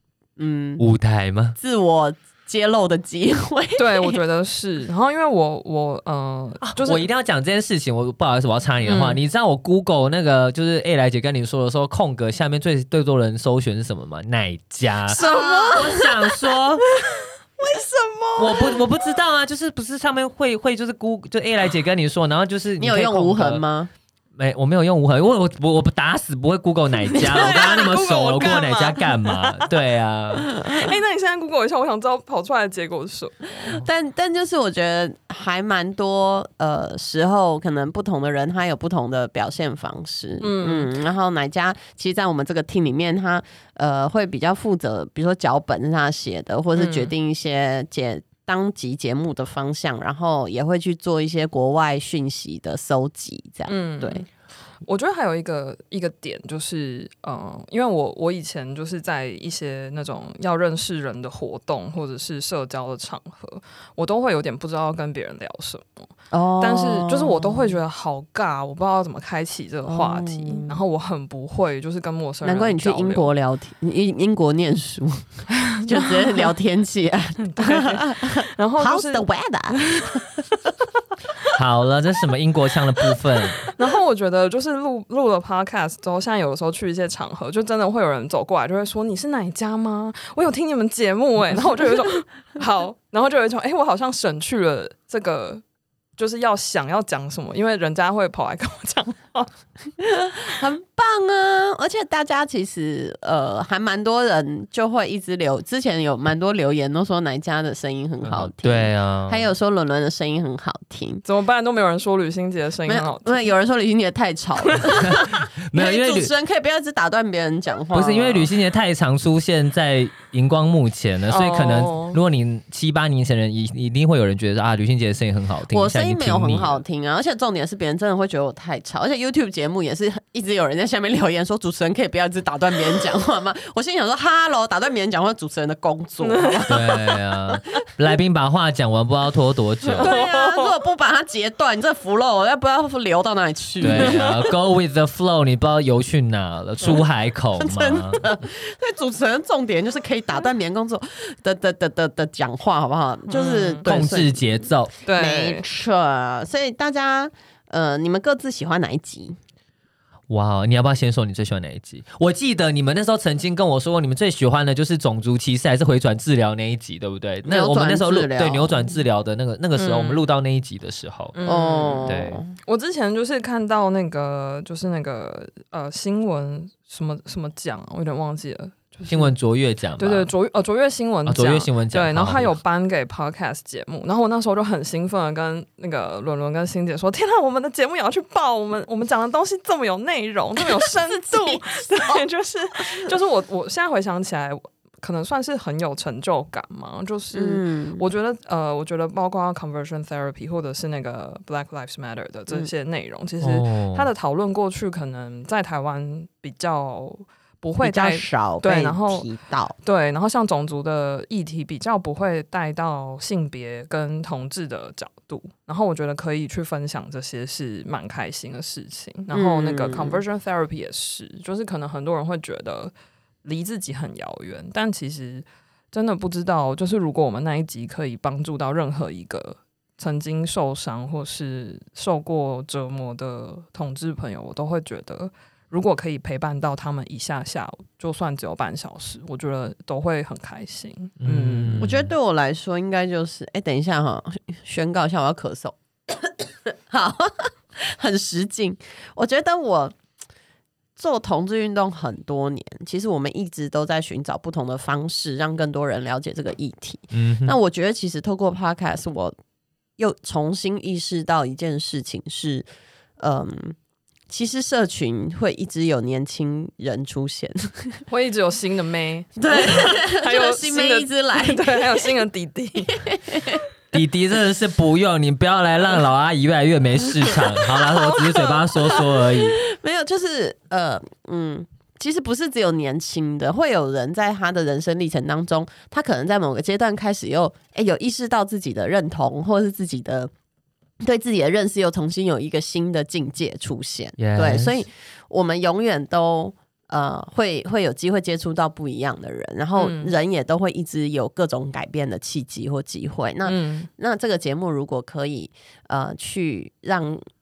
嗯舞台吗？自我揭露的机会。对，我觉得是。然后因为我我呃，啊就是我一定要讲这件事情，我不好意思，我要插你的话。嗯你知道我 Google 那个就是 A 来姐跟你说的时候，空格下面最最多人搜寻是什么吗？奶家。什么？我想说，为什么？我不我不知道啊，就是不是上面会会就是 Google 就 A 来姐跟你说，然后就是你有用无痕？吗？没，我没有用无痕，因为我我我不打死不会 Google 哪 家，我跟他那么熟，你 Google 我我 Google 干嘛哪家干嘛？对啊，哎、那你现在 Google 一下，我想知道跑出来的结果是什么。但但就是我觉得还蛮多呃时候，可能不同的人他有不同的表现方式，嗯嗯嗯。然后奶家其实，在我们这个 team 里面，他呃会比较负责，比如说脚本是他写的，或是决嗯定一些节当集节目的方向，然后也会去做一些国外讯息的搜集，这样、嗯对。我觉得还有一个一个点就是，嗯、因为我我以前就是在一些那种要认识人的活动或者是社交的场合，我都会有点不知道跟别人聊什么，哦嗯但是就是我都会觉得好尬，我不知道怎么开启这个话题，哦然后我很不会就是跟陌生人。难怪你去英，国聊天，你英英国念书， 就直接聊天 气啊然后就，How's 是 the weather？好了，这是什么英国腔的部分？然后我觉得就是录录了 podcast 之后，现在有的时候去一些场合，就真的会有人走过来，就会说你是哪一家吗？我有听你们节目哎、然后我就有 一种好，然后就有一种哎、我好像省去了这个。就是要想要讲什么，因为人家会跑来跟我讲话。很棒啊！而且大家其实呃，还蛮多人就会一直留，之前有蛮多留言都说哪一家的声音很 好听，，对啊，还有说伦伦的声音很好听。怎么办？都没有人说吕欣杰的声音没很好有，听因。为有人说李心洁太吵了， 没有？因为主吕持人可以不要一直打断别人讲话。啊不是因为吕新杰太常出现在荧光幕前了，所以可能哦如果你七八年前的人一一定会有人觉得说啊，吕新杰的声音很好听，我现在声已音经没有听很腻好了，听啊，而且重点是别人真的会觉得我太吵，而且 YouTube 节目也是一直有人在下面留言说主持人可以不要一直打断别人讲话吗？ 我心想说哈喽，打断别人讲话是主持人的工作。好吧 对啊，来宾把话讲完，不知道拖多 久。对啊，如果不把它截断，你这腐肉我要不要流到哪里去？对啊，Go with the flow，你不知道游去哪了，出海口 吗？所以主持人重点就是可以打断别人工作的的的的的讲话，好不好？就是对控所以制节奏。没嗯对，错，所以大家呃，你们各自喜欢哪一集？哇，你要不要先说你最喜欢哪一集？我记得你们那时候曾经跟我说过，你们最喜欢的就是种族歧视还是回转治疗那一集，对不对？那我们那时候录扭转治疗对扭转治疗的那个那个时候，嗯我们录到那一集的时候，哦、哦，对我之前就是看到那个，就是那个呃新闻什么什么奖啊，我有点忘记了，就是新闻卓越奖吧，对对，卓越呃卓越新闻啊奖，卓越新闻奖对，然后好他有颁给 podcast 节目，然后我那时候就很兴奋的跟那个伦伦跟欣姐说：“天啊，我们的节目也要去报，我们我们讲的东西这么有内容，这么有 深度，哦对， 就是就是我我现在回想起来，可能算是很有成就感嘛，就是。嗯，我觉得，呃，我觉得包括 conversion therapy 或者是那个 Black Lives Matter 的嗯这些内容，其实哦它的讨论过去可能在台湾比较不会比较太少对被然后提到，对，然后像种族的议题比较不会带到性别跟同志的角度，然后我觉得可以去分享这些是蛮开心的事情。然后那个嗯 conversion therapy 也是，就是可能很多人会觉得离自己很遥远，但其实真的不知道，就是如果我们那一集可以帮助到任何一个。曾经受伤或是受过折磨的同志朋友，我都会觉得，如果可以陪伴到他们一下下，就算只有半小时，我觉得都会很开心。嗯，我觉得对我来说，应该就是，哎、等一下哈，宣告一下，我要咳嗽。好， 很实劲。我觉得我做同志运动很多年，其实我们一直都在寻找不同的方式，让更多人了解这个议题。嗯哼，那我觉得，其实透过 podcast，我又重新意识到一件事情是，嗯，其实社群会一直有年轻人出现，会一直有新的妹， 对，还有新新妹的一直来 对，还有新的弟弟。弟弟真的是不用，你不要来让老阿姨越来越没市 场。好啦，我只是嘴巴说说而已。 没有，就是呃，嗯，其实不是只有年轻的，会有人在他的人生历程当中，他可能在某个阶段开始又哎有意识到自己的认同，或是自己的对自己的认识又重新有一个新的境界出现。 Yes 对，所以我们永远都。呃，会会有机会接触到不一样的人，然后嗯人也都会一直有各种改变的契机或机会。那嗯，那这个节目如果可以，呃，去让